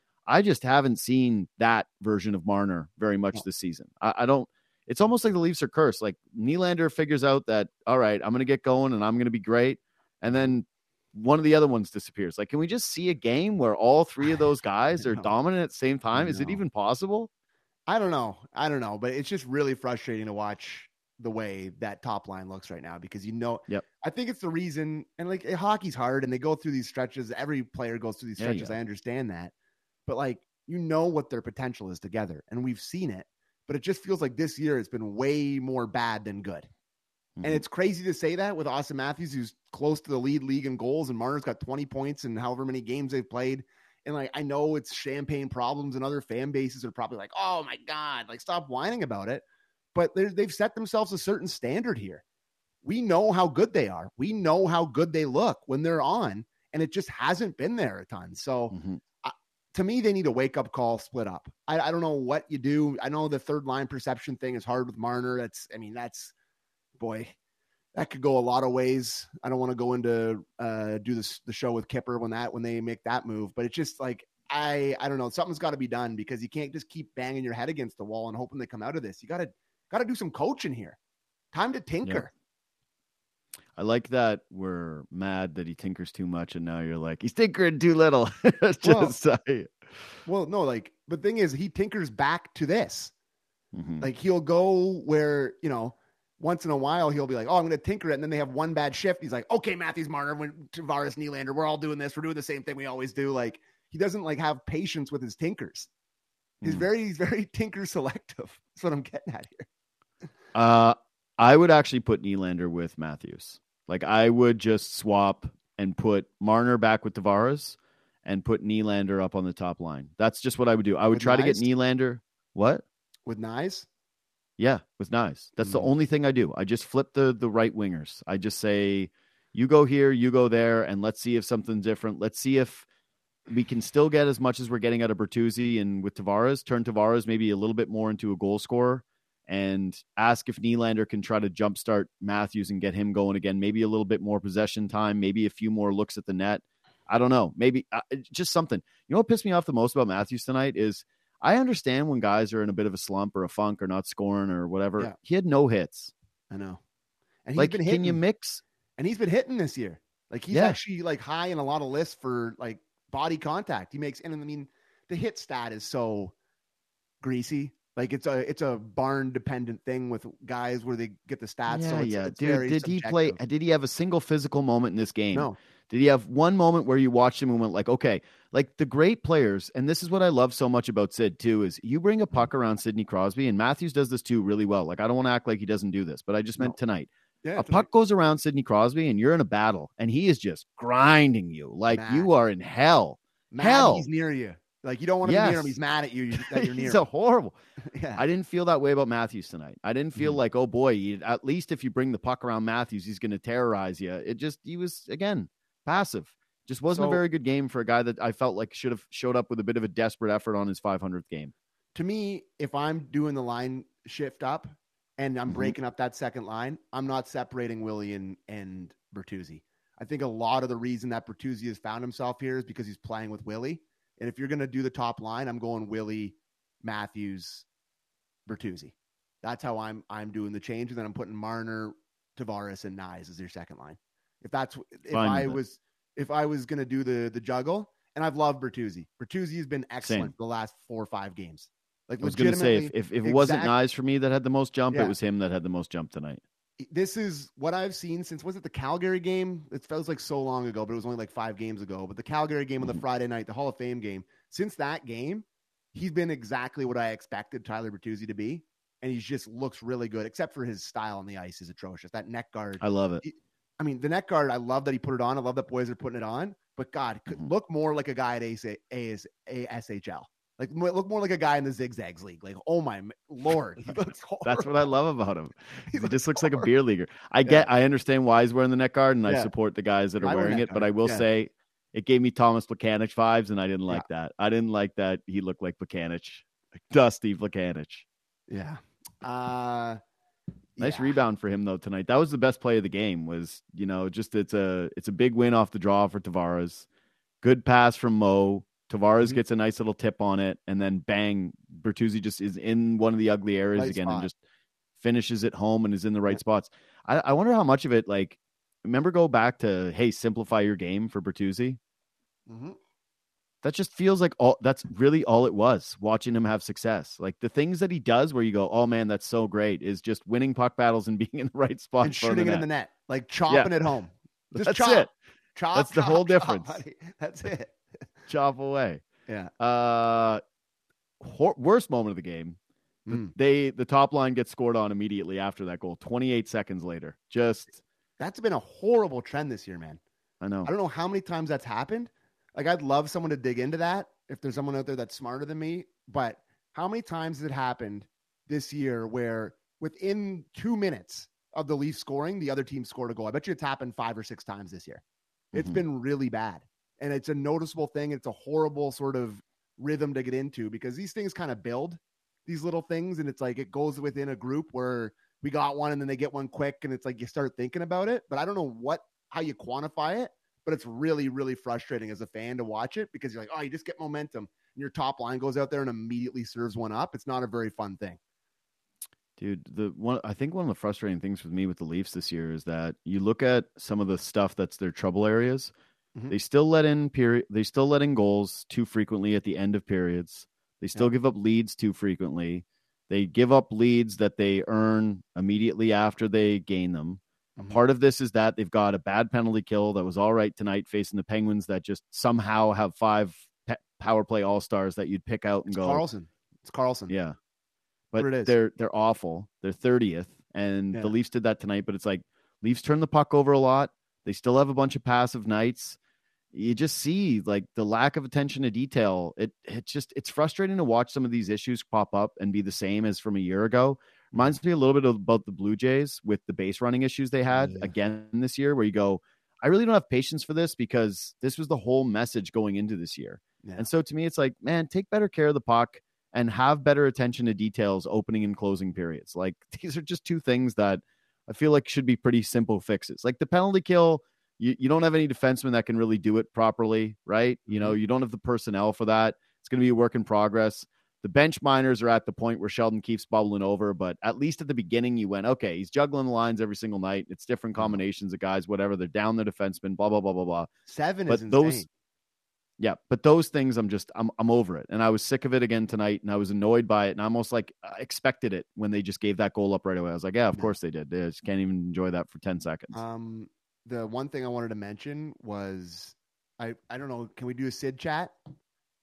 I just haven't seen that version of Marner very much this season. I, I, don't. It's almost like the Leafs are cursed. Like Nylander figures out that all right, I'm going to get going and I'm going to be great, and then one of the other ones disappears. Like, can we just see a game where all three of those guys are dominant at the same time? Is it even possible? I don't know. I don't know, but it's just really frustrating to watch the way that top line looks right now because you know, yep. I think it's the reason. And like hockey's hard, and they go through these stretches. Every player goes through these stretches. Yeah, yeah. I understand that, but like you know what their potential is together, and we've seen it. But it just feels like this year it's been way more bad than good. Mm-hmm. And it's crazy to say that with Auston Matthews, who's close to the lead league in goals, and Marner's got 20 points in however many games they've played. And like I know it's champagne problems, and other fan bases are probably like, "Oh my god, like stop whining about it." but they've set themselves a certain standard here. We know how good they are. We know how good they look when they're on, and it just hasn't been there a ton. So, mm-hmm. To me, they need a wake up call, split up. I, I, don't know what you do. I know the third line perception thing is hard with Marner. That's, I mean, that's boy, that could go a lot of ways. I don't want to go into uh, do this the show with Kyper when that when they make that move, but it's just like I I don't know. Something's got to be done because you can't just keep banging your head against the wall and hoping they come out of this. You got to Got to do some coaching here. Time to tinker. I like that we're mad that he tinkers too much, and now you're like he's tinkering too little. Just well, well, no, like the thing is, he tinkers back to this. Mm-hmm. Like he'll go where you know once in a while he'll be like, "Oh, I'm going to tinker it," and then they have one bad shift. He's like, "Okay, Matthews Marner, when Tavares Nylander, we're all doing this. We're doing the same thing we always do." Like he doesn't like have patience with his tinkers. He's mm. very he's very tinker selective. That's what I'm getting at here. Uh, I would actually put Nylander with Matthews. Like I would just swap and put Marner back with Tavares and put Nylander up on the top line. That's just what I would do. I would with try Knies? to get Nylander. What? With Knies? Yeah, with Knies. That's mm. the only thing I do. I just flip the the right wingers. I just say, you go here, you go there, and let's see if something's different. Let's see if we can still get as much as we're getting out of Bertuzzi and with Tavares, turn Tavares maybe a little bit more into a goal scorer and ask if Nylander can try to jumpstart Matthews and get him going again. Maybe a little bit more possession time, maybe a few more looks at the net. I don't know. Maybe uh, just something. You know what pissed me off the most about Matthews tonight is I understand when guys are in a bit of a slump or a funk or not scoring or whatever. Yeah. He had no hits. I know. And he's like, been hitting, can you mix? And he's been hitting this year. Like he's yeah. actually like high in a lot of lists for like body contact. He makes, and I mean, the hit stat is so greasy. Like it's a it's a barn dependent thing with guys where they get the stats. Yeah, so yeah. It's Dude, did subjective. he play? Did he have a single physical moment in this game? No. Did he have one moment where you watched him and went like, okay, like the great players, and this is what I love so much about Sid too, is you bring a puck around Sidney Crosby, and Matthews does this too really well. Like I don't want to act like he doesn't do this, but I just meant no. tonight. Yeah, a puck goes around Sidney Crosby, and you're in a battle, and he is just grinding you like you are in hell. Hell, he's near you. Like you don't want to yes. be near him. He's mad at you that you're near. He's a horrible. yeah. I didn't feel that way about Matthews tonight. I didn't feel mm-hmm. like, oh boy, at least if you bring the puck around Matthews, he's going to terrorize you. It just he was again passive. Just wasn't so, a very good game for a guy that I felt like should have showed up with a bit of a desperate effort on his 500th game. To me, if I'm doing the line shift up and I'm mm-hmm. breaking up that second line, I'm not separating Willie and and Bertuzzi. I think a lot of the reason that Bertuzzi has found himself here is because he's playing with Willie And if you're going to do the top line, I'm going Willie, Matthews, Bertuzzi. That's how I'm I'm doing the change, and then I'm putting Marner, Tavares, and Knies as your second line. If that's if Fine I was it. if I was going to do the the juggle, and I've loved Bertuzzi. Bertuzzi has been excellent Same. the last four or five games. Like I was going to say, if, if, if it exact, wasn't Knies for me that had the most jump, yeah. it was him that had the most jump tonight. This is what I've seen since was it the Calgary game? It feels like so long ago, but it was only like five games ago. But the Calgary game on the mm-hmm. Friday night, the Hall of Fame game. Since that game, he's been exactly what I expected Tyler Bertuzzi to be, and he just looks really good. Except for his style on the ice is atrocious. That neck guard, I love it. He, I mean, the neck guard, I love that he put it on. I love that boys are putting it on. But God, could mm-hmm. look more like a guy at AS, AS, ASHL. Like look more like a guy in the zigzags league. Like, oh my lord, that's what I love about him. he just looks like a beer leaguer. I get, yeah. I understand why he's wearing the neck guard, and yeah. I support the guys that are I wearing it. Guard. But I will yeah. say, it gave me Thomas Plekanec vibes, and I didn't like that. I didn't like that he looked like Plekanec, like Dusty Plekanec. Yeah. Uh, Nice yeah. rebound for him though tonight. That was the best play of the game. Was you know just it's a it's a big win off the draw for Tavares. Good pass from Mo. Tavares mm-hmm. gets a nice little tip on it, and then bang, Bertuzzi just is in one of the ugly areas right again spot. and just finishes it home and is in the right yeah. spots. I, I wonder how much of it like remember go back to hey simplify your game for Bertuzzi. Mm-hmm that just feels like all that's really all it was watching him have success. Like the things that he does where you go, oh man, that's so great, is just winning puck battles and being in the right spot and shooting it in the net, like chopping yeah. it home. Just that's chop, it. Chop. That's chop, the whole chop, difference. Buddy. That's it. Chop away. Yeah. Uh, hor- worst moment of the game. Mm. They the top line gets scored on immediately after that goal. Twenty eight seconds later. Just that's been a horrible trend this year, man. I know. I don't know how many times that's happened like I'd love someone to dig into that if there's someone out there that's smarter than me. But how many times has it happened this year where within two minutes of the Leafs scoring, the other team scored a goal? I bet you it's happened five or six times this year. It's mm-hmm. been really bad. And it's a noticeable thing. It's a horrible sort of rhythm to get into because these things kind of build these little things. And it's like it goes within a group where we got one and then they get one quick. And it's like you start thinking about it. But I don't know what, how you quantify it but it's really, really frustrating as a fan to watch it because you're like, oh, you just get momentum and your top line goes out there and immediately serves one up. It's not a very fun thing. Dude, the one I think one of the frustrating things with me with the Leafs this year is that you look at some of the stuff that's their trouble areas. Mm-hmm. They still let in period. They still let in goals too frequently at the end of periods. They still yeah. give up leads too frequently. They give up leads that they earn immediately after they gain them. Mm-hmm. Part of this is that they've got a bad penalty kill that was all right tonight facing the Penguins that just somehow have five pe- power play all stars that you'd pick out and it's go. Karlsson. It's Karlsson. Yeah, but they're they're awful. They're thirtieth, and yeah. the Leafs did that tonight. But it's like Leafs turn the puck over a lot. They still have a bunch of passive nights. You just see like the lack of attention to detail. It it just it's frustrating to watch some of these issues pop up and be the same as from a year ago Reminds me a little bit about the Blue Jays with the base running issues they had yeah. again this year, where you go, I really don't have patience for this because this was the whole message going into this year. Yeah. And so to me, it's like, man, take better care of the puck and have better attention to details opening and closing periods. Like these are just two things that I feel like should be pretty simple fixes. Like the penalty kill, you, you don't have any defenseman that can really do it properly, right? You know, mm-hmm. you don't have the personnel for that. It's going to be a work in progress the bench miners are at the point where Sheldon keeps bubbling over, but at least at the beginning, you went, okay, he's juggling the lines every single night. It's different mm-hmm. combinations of guys, whatever. They're down the defenseman, blah, blah, blah, blah, blah. Seven but is those, insane. Yeah, but those things, I'm just, I'm, I'm over it. And I was sick of it again tonight, and I was annoyed by it, and I almost like I expected it when they just gave that goal up right away. I was like, yeah, of yeah. course they did. They just can't even enjoy that for 10 seconds. Um, the one thing I wanted to mention was, I, I don't know, can we do a Sid chat?